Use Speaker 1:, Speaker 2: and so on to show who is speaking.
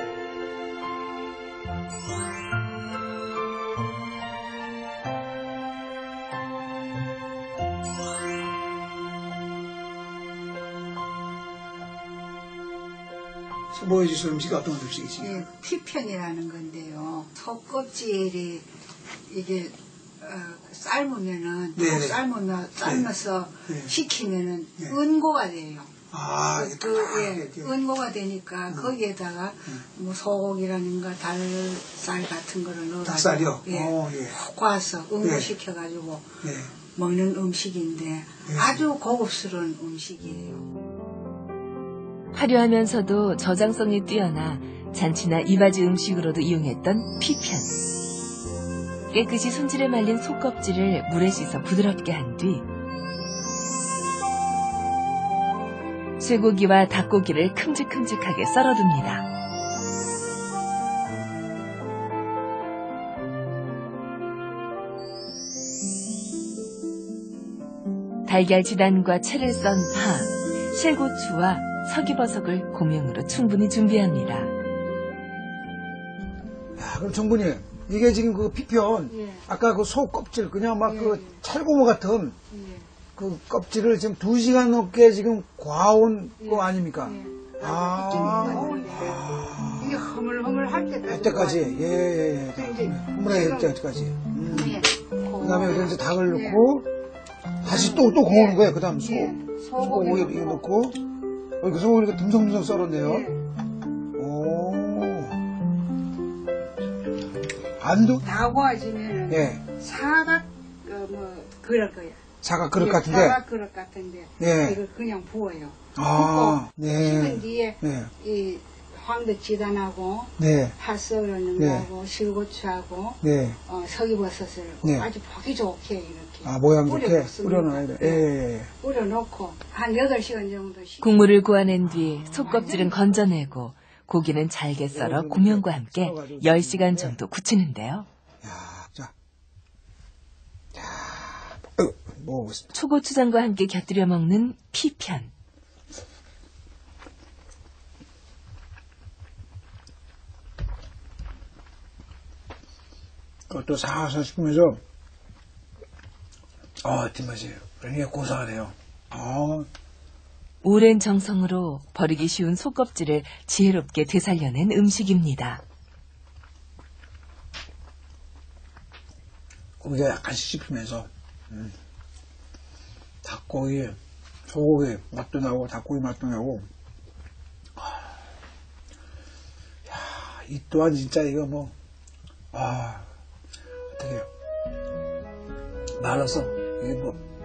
Speaker 1: 보여주실 음식이 어떤 음식이지?
Speaker 2: 예, 피편이라는 건데요. 속껍질이 이게 어, 삶으면은. 삶으면 삶아서
Speaker 1: 네.
Speaker 2: 식히면은
Speaker 1: 네.
Speaker 2: 은고가 돼요.
Speaker 1: 아,
Speaker 2: 그,
Speaker 1: 딱
Speaker 2: 예. 은고가 되니까 거기에다가 뭐 소고기라든가 달쌀 같은 거를 넣어가지고
Speaker 1: 닭살이요?
Speaker 2: 예,
Speaker 1: 어, 예.
Speaker 2: 푹 과서
Speaker 1: 네.
Speaker 2: 응고시켜 가지고
Speaker 1: 네.
Speaker 2: 먹는 음식인데
Speaker 1: 네.
Speaker 2: 아주 고급스러운 음식이에요.
Speaker 3: 화려하면서도 저장성이 뛰어나 잔치나 이바지 음식으로도 이용했던 피편. 깨끗이 손질해 말린 속껍질을 물에 씻어 부드럽게 한 뒤 쇠고기와 닭고기를 큼직큼직하게 썰어둡니다. 달걀 지단과 채를 썬 파, 실고추와 서기버섯을 고명으로 충분히 준비합니다.
Speaker 1: 야, 그럼 정분이 이게 지금 그 피편
Speaker 2: 예.
Speaker 1: 아까 그 소 껍질 그냥 막
Speaker 2: 예,
Speaker 1: 그
Speaker 2: 예.
Speaker 1: 찰고무 같은
Speaker 2: 예.
Speaker 1: 그 껍질을 지금 두 시간 넘게 지금 과온
Speaker 2: 예.
Speaker 1: 거 아닙니까?
Speaker 2: 예.
Speaker 1: 아,
Speaker 2: 아, 이게 흐물흐물 할 때까지.
Speaker 1: 할 때까지 예 예예
Speaker 2: 그 이제
Speaker 1: 흐물하게 할
Speaker 2: 지금-
Speaker 1: 때까지 음.
Speaker 2: 예.
Speaker 1: 그다음에 여기 이제 닭을
Speaker 2: 예.
Speaker 1: 넣고 다시 또또 구우는 거예요. 그 다음 소
Speaker 2: 예.
Speaker 1: 소고기
Speaker 2: 소고기
Speaker 1: 이거 넣고 어, 그 소고기가 듬성듬성 썰었네요.
Speaker 2: 예.
Speaker 1: 오 안도
Speaker 2: 다 구워지면은
Speaker 1: 예
Speaker 2: 사각 그뭐 그럴 거야.
Speaker 1: 사각 그릇
Speaker 2: 예,
Speaker 1: 같은데
Speaker 2: 사각 그릇 같은데
Speaker 1: 예.
Speaker 2: 이걸 그냥 부어요.
Speaker 1: 아
Speaker 2: 식은
Speaker 1: 네.
Speaker 2: 뒤에
Speaker 1: 네.
Speaker 2: 이 황도 지단하고
Speaker 1: 네.
Speaker 2: 파 썰는
Speaker 1: 네.
Speaker 2: 거하고 실고추하고
Speaker 1: 네.
Speaker 2: 어, 서기버섯을
Speaker 1: 네.
Speaker 2: 아주 보기 좋게 이렇게
Speaker 1: 아, 모양 좋게. 뿌려놔야 돼. 예, 예, 예.
Speaker 2: 뿌려놓고 한 8시간 정도 식
Speaker 3: 국물을 구워낸 뒤 속껍질은 건져내고 고기는 잘게 썰어 고명과 함께 10시간 정도 굳히는데요.
Speaker 1: 야, 자. 자, 어, 먹어보겠습니다.
Speaker 3: 초고추장과 함께 곁들여 먹는 피편.
Speaker 1: 그것도 사서 씹으면서, 아, 뒷맛이에요. 굉장히 고소하네요. 아,
Speaker 3: 오랜 정성으로 버리기 쉬운 속껍질을 지혜롭게 되살려낸 음식입니다.
Speaker 1: 고기가 약간씩 씹히면서, 음. 닭고기, 소고기 맛도 나고, 닭고기 맛도 나고, 아, 야, 이 또한 진짜 이거 뭐, 아, 어떻게, 말로서, 이게 뭐,